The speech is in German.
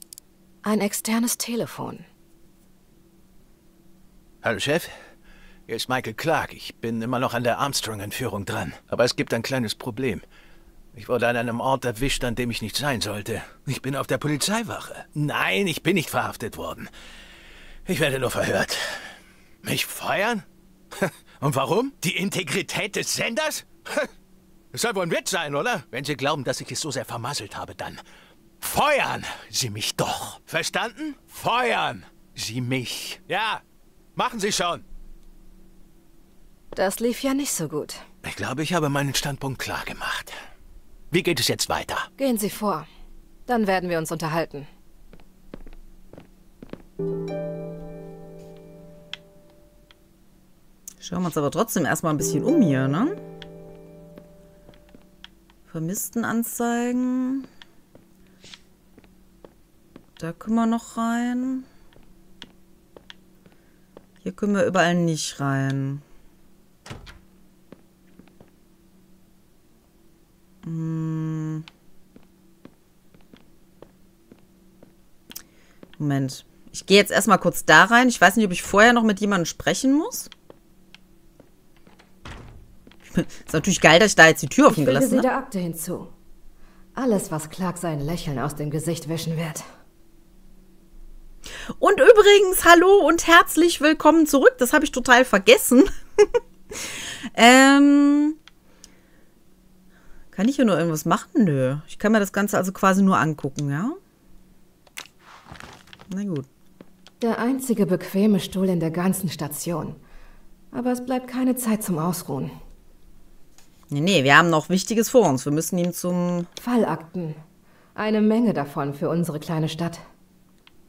Ein externes Telefon. Hallo, Chef. Hier ist Michael Clark. Ich bin immer noch an der Armstrong-Entführung dran. Aber es gibt ein kleines Problem. Ich wurde an einem Ort erwischt, an dem ich nicht sein sollte. Ich bin auf der Polizeiwache. Nein, ich bin nicht verhaftet worden. Ich werde nur verhört. Mich feuern? Und warum? Die Integrität des Senders? Das soll wohl ein Witz sein, oder? Wenn Sie glauben, dass ich es so sehr vermasselt habe, dann feuern Sie mich doch. Verstanden? Feuern Sie mich. Ja, machen Sie schon. Das lief ja nicht so gut. Ich glaube, ich habe meinen Standpunkt klar gemacht. Wie geht es jetzt weiter? Gehen Sie vor. Dann werden wir uns unterhalten. Schauen wir uns aber trotzdem erstmal ein bisschen um hier, ne? Vermisstenanzeigen. Da können wir noch rein. Hier können wir überall nicht rein. Hm. Moment. Ich gehe jetzt erstmal kurz da rein. Ich weiß nicht, ob ich vorher noch mit jemandem sprechen muss. Ist natürlich geil, dass ich da jetzt die Tür offen Ich gelassen habe. der Akte hinzu. Alles, was Clark sein Lächeln aus dem Gesicht wischen wird. Und übrigens, hallo und herzlich willkommen zurück. Das habe ich total vergessen. ähm, kann ich hier nur irgendwas machen? Nö. Ich kann mir das Ganze also quasi nur angucken, ja? Na gut. Der einzige bequeme Stuhl in der ganzen Station. Aber es bleibt keine Zeit zum Ausruhen. Nee, nee, wir haben noch Wichtiges vor uns. Wir müssen ihn zum... Fallakten. Eine Menge davon für unsere kleine Stadt.